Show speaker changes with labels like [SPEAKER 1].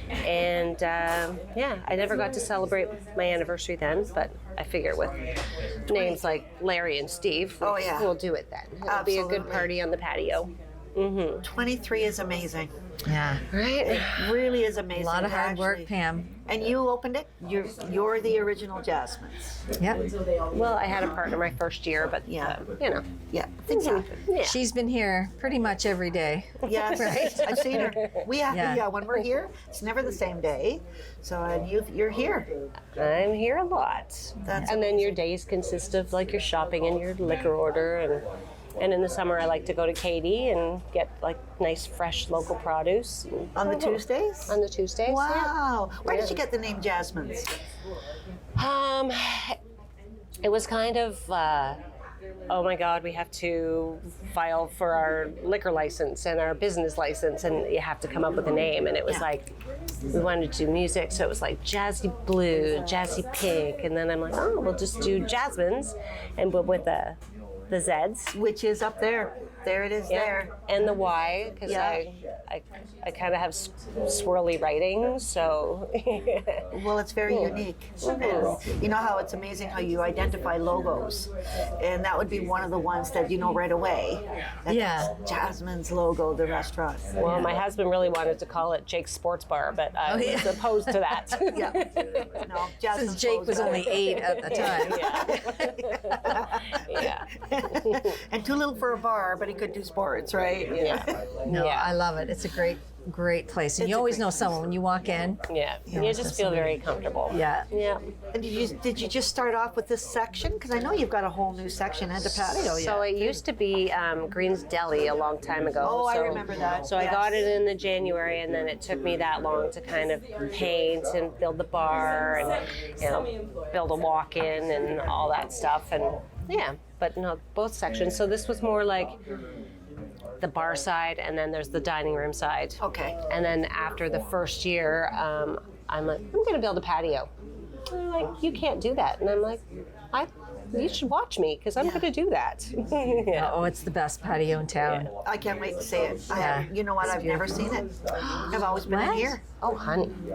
[SPEAKER 1] And um yeah, I never got to celebrate my anniversary then, but I figure with names like Larry and Steve,
[SPEAKER 2] Oh, yeah.
[SPEAKER 1] we'll do it then. It'll be a good
[SPEAKER 2] Absolutely.
[SPEAKER 1] party on the patio.
[SPEAKER 2] 23 is amazing.
[SPEAKER 3] Yeah.
[SPEAKER 1] Right?
[SPEAKER 2] Really is amazing.
[SPEAKER 3] A lot of hard work,
[SPEAKER 2] actually.
[SPEAKER 3] Pam.
[SPEAKER 2] And you opened it. You're you're the original Jasmine's.
[SPEAKER 3] Yep.
[SPEAKER 1] Well, I had a partner my first year, but
[SPEAKER 2] Yeah.
[SPEAKER 1] um, you know.
[SPEAKER 2] Yeah, things happen.
[SPEAKER 1] Yeah.
[SPEAKER 3] She's been here pretty much every day.
[SPEAKER 2] Yes,
[SPEAKER 3] Right.
[SPEAKER 2] I've seen her. We have,
[SPEAKER 3] Yeah.
[SPEAKER 2] yeah. When we're here, it's never the same day. So and you you're here.
[SPEAKER 1] I'm here a lot.
[SPEAKER 2] That's
[SPEAKER 1] and then your days consist of like your shopping and your liquor order and and in the summer I like to go to Katie and get like nice fresh local produce and-
[SPEAKER 2] on the
[SPEAKER 3] Oh.
[SPEAKER 2] Tuesdays.
[SPEAKER 1] on the Tuesdays. yeah.
[SPEAKER 2] Wow. Where did you get the name Jasmine's?
[SPEAKER 1] Um it was kind of uh Oh my God! We have to file for our liquor license and our business license, and you have to come up with a name. And it was like we wanted to do music, so it was like jazzy blue, jazzy pink, and then I'm like, oh, we'll just do Jasmine's, and but with the the Z's.
[SPEAKER 2] Which is up there. There it is. There.
[SPEAKER 1] And the Y, because
[SPEAKER 2] Yeah.
[SPEAKER 1] I, I, I kind of have s- swirly writing, so
[SPEAKER 2] Well, it's very unique. And you know how it's amazing how you identify logos, and that would be one of the ones that you know right away. That's
[SPEAKER 3] Yeah.
[SPEAKER 2] Jasmine's logo, the restaurant.
[SPEAKER 1] well, my husband really wanted to call it Jake's Sports Bar, but I
[SPEAKER 3] Oh, yeah.
[SPEAKER 1] was opposed to that.
[SPEAKER 2] Yeah. No, Jasmine's
[SPEAKER 3] Since Jake was
[SPEAKER 2] logo.
[SPEAKER 3] only eight at the time.
[SPEAKER 1] yeah.
[SPEAKER 2] and too little for a bar, but he could do sports, right?
[SPEAKER 1] Yeah.
[SPEAKER 3] No,
[SPEAKER 1] Yeah.
[SPEAKER 3] I love it. It's a great, great place. And you
[SPEAKER 2] a
[SPEAKER 3] always
[SPEAKER 2] great
[SPEAKER 3] know someone when you walk in.
[SPEAKER 1] Yeah. You just feel very comfortable.
[SPEAKER 3] Yeah.
[SPEAKER 1] Yeah.
[SPEAKER 2] And did you did you just start off with this section? Because I know you've got a whole new section at the patio. Oh, yeah.
[SPEAKER 1] So it used to be um, Green's Deli a long time ago.
[SPEAKER 2] Oh, I
[SPEAKER 1] so-
[SPEAKER 2] remember that,
[SPEAKER 1] So I
[SPEAKER 2] yes.
[SPEAKER 1] got it in the January, and then it took me that long to kind of paint and build the bar and you know build a walk-in and all that stuff. And yeah, but no, both sections. So this was more like the bar side, and then there's the dining room side.
[SPEAKER 2] Okay.
[SPEAKER 1] And then after the first year, um, I'm like, I'm going to build a patio. And they're like, you can't do that. And I'm like, I, you should watch me because I'm going to do that. yeah.
[SPEAKER 3] Oh, it's the best patio in town.
[SPEAKER 2] I can't wait to see it. I
[SPEAKER 3] Yeah.
[SPEAKER 2] have, you know what? I've never seen it. I've always been in
[SPEAKER 3] What?
[SPEAKER 2] here.
[SPEAKER 1] Oh, honey.